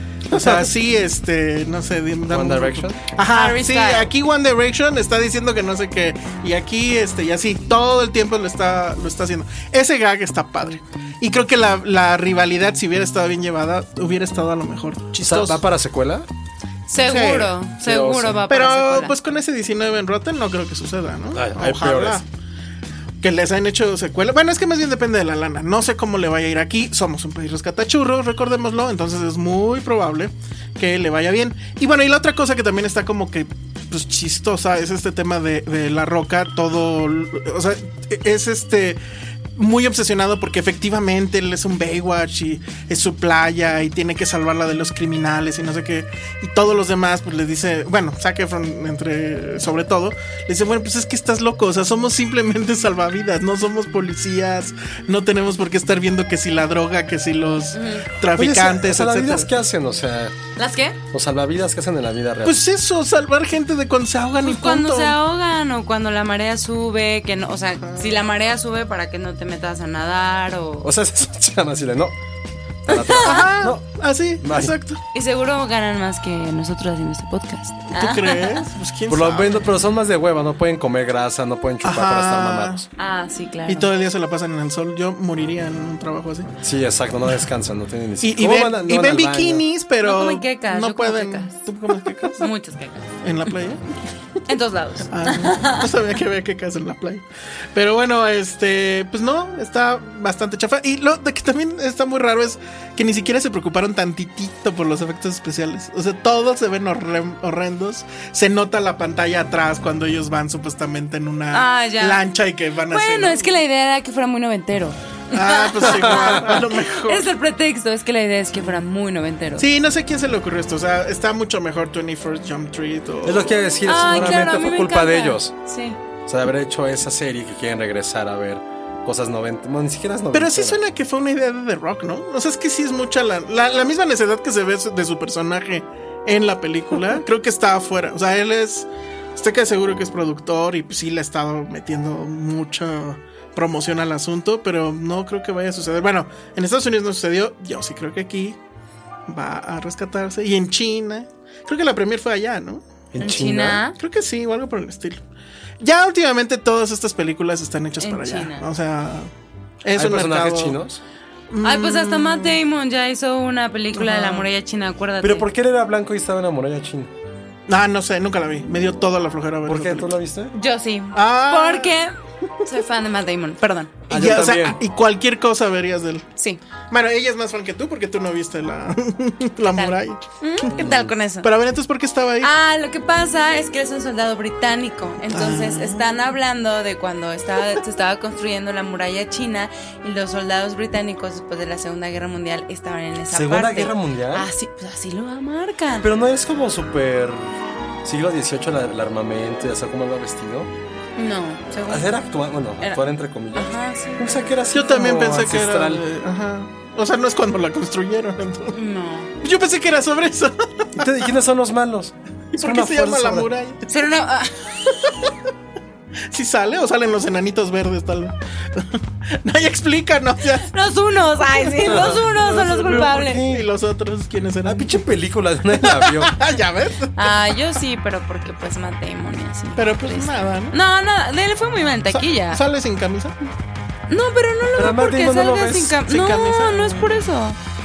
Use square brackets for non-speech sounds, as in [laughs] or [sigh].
[laughs] O sea, sí, este, no sé, dime- One dame un grupo. Direction. Ajá, Harry sí, Styles. aquí One Direction está diciendo que no sé qué. Y aquí, este, y así, todo el tiempo lo está, lo está haciendo. Ese gag está padre. Y creo que la, la rivalidad, si hubiera estado bien llevada, hubiera estado a lo mejor O sea, chistosa. ¿Va para secuela? Seguro, Sí, seguro sí. va a Pero secuela. pues con ese 19 en Rotten no creo que suceda, ¿no? Ay, hay peores. Que les han hecho secuela. Bueno, es que más bien depende de la lana. No sé cómo le vaya a ir aquí. Somos un país rescatachurro, recordémoslo. Entonces es muy probable que le vaya bien. Y bueno, y la otra cosa que también está como que pues, chistosa es este tema de, de la roca. Todo. O sea, es este. Muy obsesionado porque efectivamente él es un Baywatch y es su playa y tiene que salvarla de los criminales y no sé qué. Y todos los demás, pues les dice, bueno, Zac Efron entre, sobre todo, le dice, bueno, pues es que estás loco, o sea, somos simplemente [laughs] salvavidas, no somos policías, no tenemos por qué estar viendo que si la droga, que si los Oye, traficantes, salvavidas etc. que hacen, o sea, ¿Las qué? los salvavidas que hacen en la vida real. Pues eso, salvar gente de cuando se ahogan Pues y cuando punto. se ahogan o cuando la marea sube, que no, o sea, si la marea sube para que no te metas a nadar o o sea, [laughs] esas son así de no. A la otra. Ah, No. así, Bye. exacto. y seguro ganan más que nosotros haciendo este podcast. ¿Tú crees? Pues quién Por lo sabe. menos, pero son más de hueva, no pueden comer grasa, no pueden chupar para estar Ajá. mamados. Ah, sí, claro. Y todo el día se la pasan en el sol. Yo moriría en un trabajo así. Sí, exacto, no descansan, no tienen ni Y, y ¿Cómo ven, van a- no y van ven al baño? bikinis, pero. No comen quecas, no yo como pueden. quecas. ¿Tú comes quecas? Muchas quecas. ¿En [laughs] la playa? En todos lados. Ah, no. No sabía que había quecas en la playa. Pero bueno, este. Pues no, está bastante chafa. Y lo de que también está muy raro es que ni siquiera se preocuparon tantitito por los efectos especiales. O sea, todos se ven horre- horrendos. Se nota la pantalla atrás cuando ellos van supuestamente en una Ah, ya. lancha y que van a Bueno, es que la idea era que fuera muy noventero. Ah, [laughs] pues igual, a lo mejor. Es el pretexto, es que la idea es que fuera muy noventero. Sí, no sé quién se le ocurrió esto. O sea, está mucho mejor 21st Jump Street. O... Es lo que quiero decir, Ay, seguramente Ah, claro, a mí fue me culpa de encanta. ellos. Sí. O sea, de haber hecho esa serie que quieren regresar a ver cosas 90. Bueno, ni siquiera es 90. Pero sí suena que fue una idea de The Rock, ¿no? O sea, es que sí es mucha la, la, la misma necesidad que se ve su- de su personaje en la película. creo que está afuera. O sea, él es. Estoy que seguro que es productor y pues, sí le ha estado metiendo mucha promoción al asunto, pero no creo que vaya a suceder. Bueno, en Estados Unidos no sucedió. Yo sí creo que aquí va a rescatarse. Y en China. Creo que la premier fue allá, ¿no? ¿En, ¿En China? China? Creo que sí, o algo por el estilo. Ya últimamente todas estas películas están hechas En para China. allá. O sea, es ¿Hay un personajes mercado chinos? Ay, pues hasta Matt Damon ya hizo una película de la Ajá. muralla china, acuérdate. ¿Pero por qué él era blanco y estaba en la muralla china? Ah, no sé, nunca la vi. Me dio toda la flojera ver ¿Por esa qué? ¿Tú película. la viste? Yo sí. Ah. Porque soy fan de Matt Damon, perdón. Ah, Y, yo ya, o sea, también. y cualquier cosa verías de él. Sí. Bueno, ella es más fan que tú porque tú no viste la, [laughs] la muralla. Mm, ¿Qué tal con eso? Pero a ver, entonces, ¿por qué estaba ahí? Ah, lo que pasa es que él es un soldado británico. Entonces Ah. están hablando de cuando estaba, se estaba construyendo la muralla china y los soldados británicos después de la Segunda Guerra Mundial estaban en esa ¿Segunda parte. Guerra Mundial? Así, pues así lo marcan. Pero no es como súper siglo XVIII la- el armamento y hacer como lo vestido. no, según. Hacer actuar, bueno, Era- actuar entre comillas. Ajá, sí. Pensé que era así Yo también como pensé que Oh, ancestral. era. de- ajá. O sea, no es cuando la construyeron. entonces. No. Yo pensé que era sobre eso. Entonces, ¿y ¿Quiénes son los malos? ¿Y Son [laughs] por qué una se llama fuerza- la muralla? Ser una. ah, ¿Si sale o salen los enanitos verdes tal [laughs] vez? no, ya explícanos. Ya. los unos, ay, [laughs] sí, los unos son los culpables. ¿Y los otros quiénes Ah, eran? pinche película, nadie la vio. Ah, ya ves. Ah, yo sí, pero porque pues Matt Damon y así. Pero pues nada, ¿no? No, nada, de él fue muy mal en Sa- taquilla. ¿Sale sin camisa? No, pero no lo Pero veo Matt porque Damon no lo salga ves sin, cam- sin no, camisa. no es por eso.